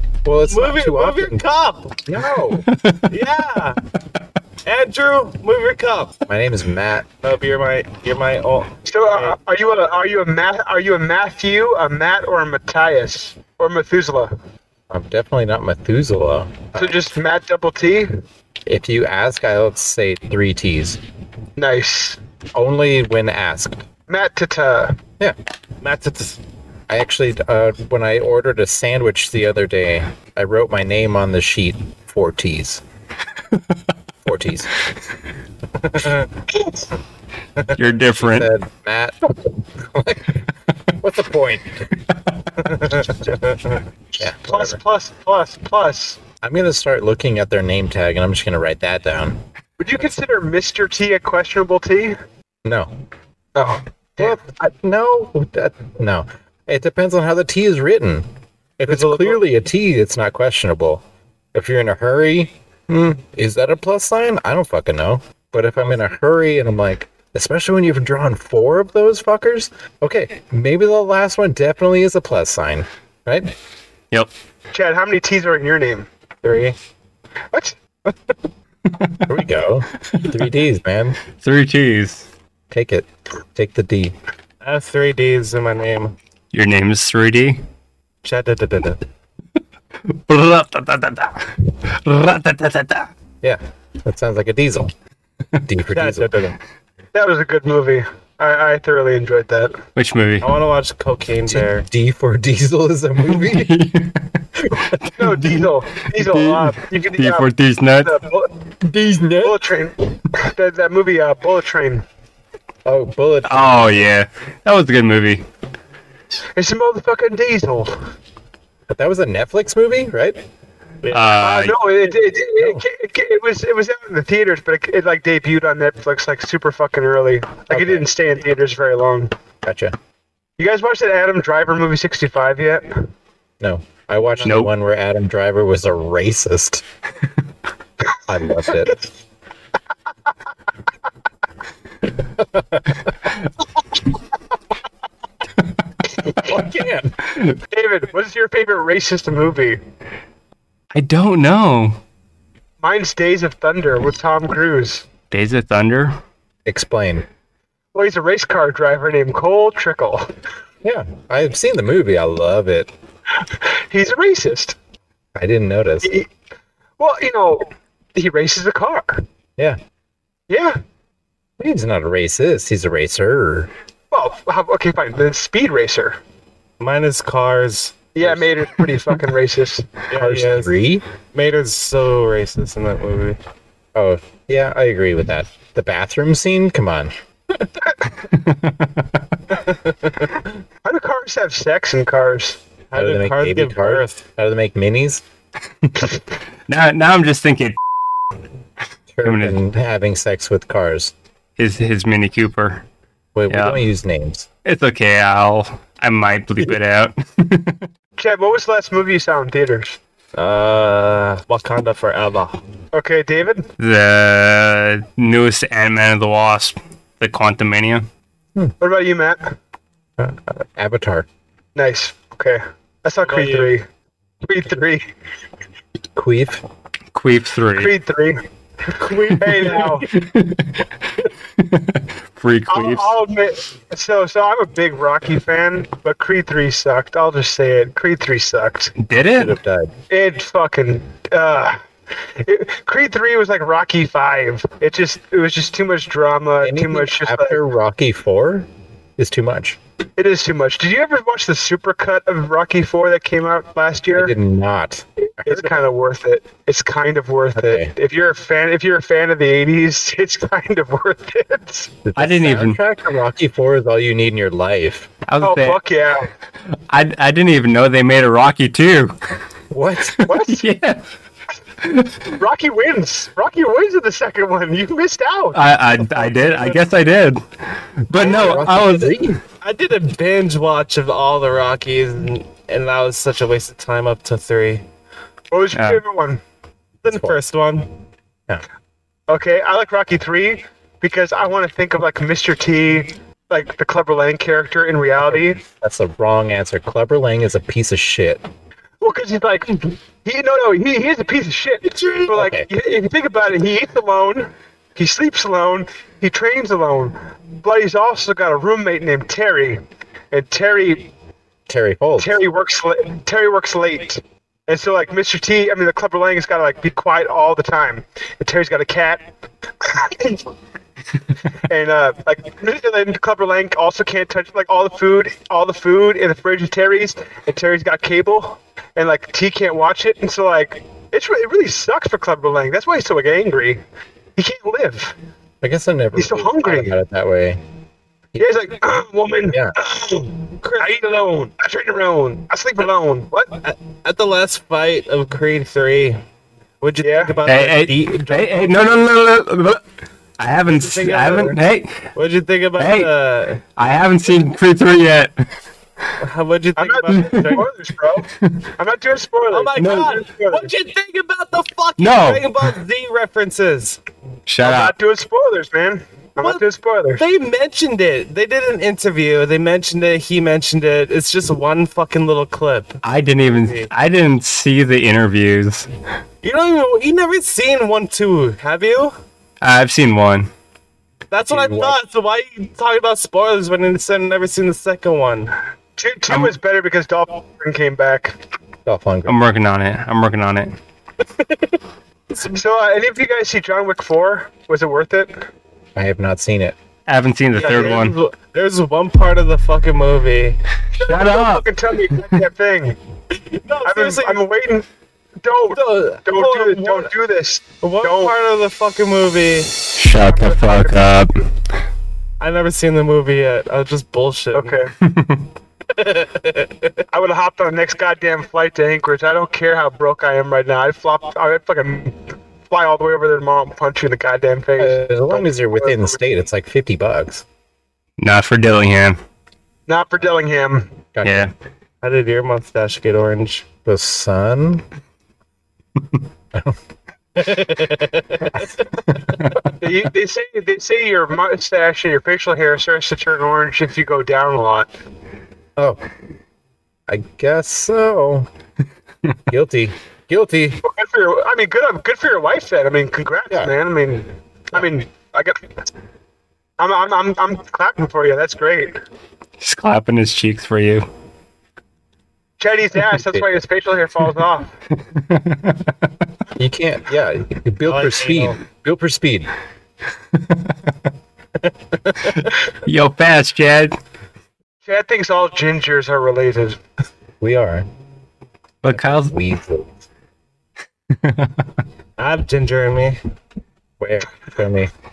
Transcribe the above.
Well, it's Move, not your, too move your often. cup. No. Yeah. Andrew, move your cup. My name is Matt. Nope, you're my you're my old So, uh, are you a are you a Matt are you a Matthew, a Matt, or a Matthias or Methuselah? I'm definitely not Methuselah. So just Matt double T. If you ask, I'll say three T's. Nice, Only when asked. Matt Tata. Yeah. Matt. It's- I actually, uh, when I ordered a sandwich the other day, I wrote my name on the sheet. Four T's. Four T's. You're different. Said Matt. What's the point? yeah. Plus, whatever. plus, plus, plus. I'm gonna start looking at their name tag, and I'm just gonna write that down. Would you consider Mr. T a questionable T? No. Oh. Well, I, no, that, no. It depends on how the T is written. If it's clearly a T, it's not questionable. If you're in a hurry, hmm, is that a plus sign? I don't fucking know. But if I'm in a hurry and I'm like, especially when you've drawn four of those fuckers. Okay, maybe the last one definitely is a plus sign, right? Yep. Chad, how many T's are in your name? Three. What? There we go. Three D's, man. Three T's. Take it. Take the D. I have three D's in my name. Your name is 3D? Cha-da-da-da-da. Yeah, that sounds like a diesel. D for diesel. Cha-da-da-da. That was a good movie. I, I thoroughly enjoyed that. Which movie? I want to watch Cocaine Bear. D for diesel is a movie. No, Diesel. Diesel. Uh, you can, D uh, for these nuts. the bullet, These nuts. bullet Train. that, that movie, uh, Bullet Train. Oh, bullet. Oh yeah, that was a good movie. It's a motherfucking Diesel. But that was a Netflix movie, right? Uh, Uh, no, it it, it, it, it, it was it was out in the theaters, but it, it like debuted on Netflix like super fucking early. Like Okay. it didn't stay in theaters very long. Gotcha. You guys watched that Adam Driver movie 65 yet? No, I watched the Nope. one where Adam Driver was a racist. I loved it. Oh, I can't. David, what is your favorite racist movie? I don't know. Mine's Days of Thunder with Tom Cruise. Days of Thunder. Explain. Well, he's a race car driver named Cole Trickle. Yeah, I've seen the movie. I love it. He's a racist. I didn't notice. He, well, you know, he races a car. Yeah, Yeah. he's not a racist. He's a racer. Well, how, okay, fine. The Speed Racer. Mine is Cars. Yeah, Mater's pretty fucking racist. Yeah, Cars he is. three. Mater's so racist in that movie. Oh, yeah, I agree with that. The bathroom scene. Come on. How do cars have sex in cars? How do they did make cars baby give cars? birth? How do they make minis? Now, now I'm just thinking Coming in. And having sex with cars. his his Mini Cooper. Wait, Yeah. we don't use names. It's okay. I'll I might bleep it out. Chad, what was the last movie you saw in theaters? Uh, Wakanda Forever. Okay, David. the newest Ant Man of the Wasp, the Quantum Mania. What about you, Matt? Avatar, Nice. Okay. I saw Creed you? three. Creed three. Queef, Queef three. Creed three. Creed. Hey now. Free I'll, Queefs. I'll admit. So, so I'm a big Rocky fan, but Creed three sucked. I'll just say it. Creed three sucked. Did it? have died. It fucking. Uh, it, Creed three was like Rocky five. It just. It was just too much drama. Anything too much. Just like, after Rocky Four is too much. it is too much. Did you ever watch the supercut of Rocky four that came out last year? I did not. It's kind of worth it. It's kind of worth Okay. it. If you're a fan, if you're a fan of the '80s, it's kind of worth it. I didn't even. Soundtrack to Rocky Four is all you need in your life. I, was Oh there- fuck yeah! I I didn't even know they made a Rocky too. What? What? yeah. Rocky wins. Rocky wins in the second one. You missed out. I, I I did. I guess I did. But no, I was. Three? I did a binge watch of all the Rockies, and, and that was such a waste of time up to three. What was your Yeah. favorite one? The first one. Okay, I like Rocky three because I want to think of like Mr. T, like the Clubber Lang character in reality. That's the wrong answer. Clubber Lang is a piece of shit. Well, because he's like, he no no, he, he is a piece of shit. But like, Okay. if if you think about it, he eats alone, he sleeps alone, he trains alone, but he's also got a roommate named Terry, and Terry Terry Fold. Terry works la- Terry works late, and so like Mr. T, I mean the Clubber Lang has got to like be quiet all the time, and Terry's got a cat. and uh, like, and then Clubber Lang also can't touch like all the food, all the food in the fridge of Terry's, and Terry's got cable, and like T can't watch it, and so like it's re- it really sucks for Clubber Lang. That's why he's so like angry. He can't live. I guess I never He's so thought hungry. about it that way. Yeah, he's like, "Ah, woman, Yeah. I eat alone, I train alone, I sleep alone. What? At the last fight of Creed 3, would you Yeah. think about Hey, that hey, deep- hey, hey, no, no, no, no, no. I haven't, s- I haven't, hey, What'd you think about Hey. the? I haven't seen Creed 3 yet. How, what'd you I'm think not about? doing the Dragon- spoilers, bro. I'm not doing spoilers. Oh my No. god! What'd you think about the fucking No. Dragon Ball Z references? Shut I'm up. not doing spoilers, man. I'm Well, not doing spoilers. They mentioned it. They did an interview. They mentioned it. He mentioned it. It's just one fucking little clip. I didn't even I didn't see the interviews. You don't even. You never seen one two, have you? I've seen one. That's what I thought. So why are you talking about spoilers when I've never seen the second one? Two two was better because Dolph Lundgren came back. Dolph Lundgren. I'm working on it. I'm working on it. So uh, any of you guys see John Wick four? Was it worth it? I have not seen it. I haven't seen the third There's- one. There's one part of the fucking movie. Shut up. Fucking tell me that thing. No, I've been, seriously. I've been waiting. Don't no, don't do one- this. Don't do this. one- one don't. part of the fucking movie. Shut the fuck up. I never seen the movie yet. I was just bullshit. Okay. I would have hopped on the next goddamn flight to Anchorage. I don't care how broke I am right now. I'd flop. I'd fucking fly all the way over there tomorrow and punch you in the goddamn face. Uh, Uh, as long as you're within the state, it's like 50 bucks. Not for Dillingham. Not for Dillingham. Gotcha. Yeah. How did your mustache get orange? The sun? They, they say they say your mustache and your facial hair starts to turn orange if you go down a lot. Oh. I guess so. Guilty. Guilty. Well, good for your. I mean, good. Good for your wife. Then I mean, congrats, Yeah. man. I mean, I mean, I got. I'm, I'm, I'm, I'm clapping for you. That's great. Just clapping his cheeks for you. Chinese ass. That's why his facial hair falls off. You can't, yeah. you Build like for speed. anal. Build for speed. Yo, fast, Chad. Chad thinks all gingers are related. We are. But Kyle's Weasels. I have ginger in me. Where? Show me.